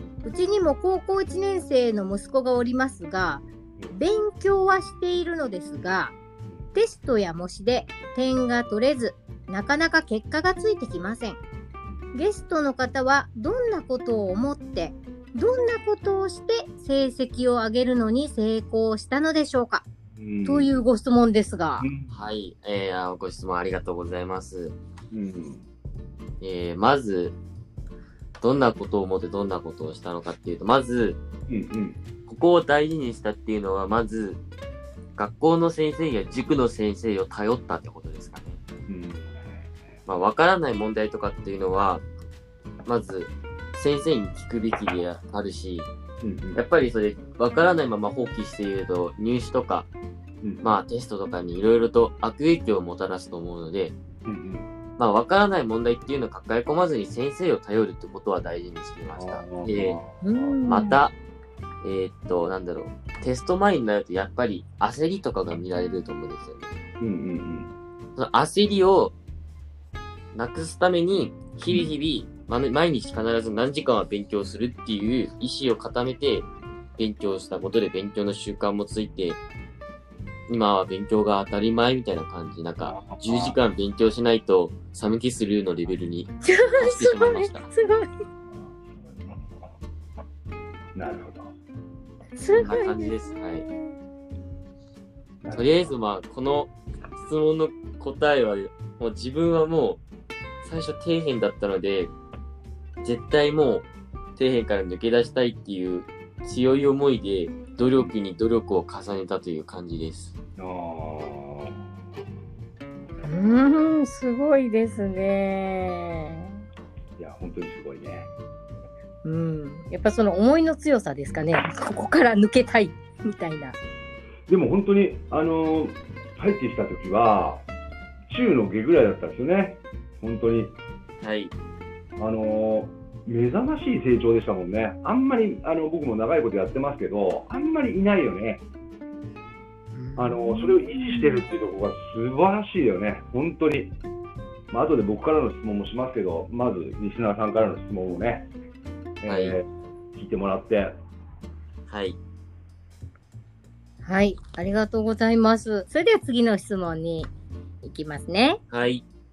うちにも高校1年生の息子がおりますが勉強はしているのですがテストや模試で点が取れずなかなか結果がついてきませんゲストの方はどんなことを思ってどんなことをして成績を上げるのに成功したのでしょうかうんというご質問ですがう。んはい。えーあご質問ありがとうございます。うんえーまず、どんなことを思ってどんなことをしたのかっていうと、まず、うんここを大事にしたっていうのは、まず、学校の先生や塾の先生を頼ったってことですかね。うんまあ、わからない問題とかっていうのは、まず、先生に聞くべきであるし、うんやっぱりそれ、わからないまま放棄していると、入試とか、うんまあ、テストとかにいろいろと悪影響をもたらすと思うので、うんまあ、わからない問題っていうのを抱え込まずに先生を頼るってことは大事にしていました。で、うんま た、えーっと、なんだろう、テスト前になると、やっぱり焦りとかが見られると思うんですよね。うんうんその焦りをなくすために、日々日々、ま毎日必ず何時間は勉強するっていう意思を固めて、勉強したことで勉強の習慣もついて、今は勉強が当たり前みたいな感じ、なんか、10時間勉強しないと、寒気するのレベルに達してしまいました。すごい。なるほど。すこんなごい感じねですはいとりあえずまあこの質問の答えはもう自分はもう最初底辺だったので絶対もう底辺から抜け出したいっていう強い思いで努力に努力を重ねたという感じです。あーうーん、すごいですね。いや、本当にすごいね。うん、やっぱその思いの強さですかね。ここから抜けたいみたいな。でも本当に、あのー入ってきた時は、中の下ぐらいだったんですよね。本当に。はい。あのー目覚ましい成長でしたもんね。あんまり、あの、僕も長いことやってますけど、あんまりいないよね。あの、それを維持してるっていうところが素晴らしいよね。本当に。まあ後で僕からの質問もしますけど、まず、西村さんからの質問をね、えーはい聞いてもらって、はい。はい、ありがとうございます。それでは次の質問に行きますね。はい。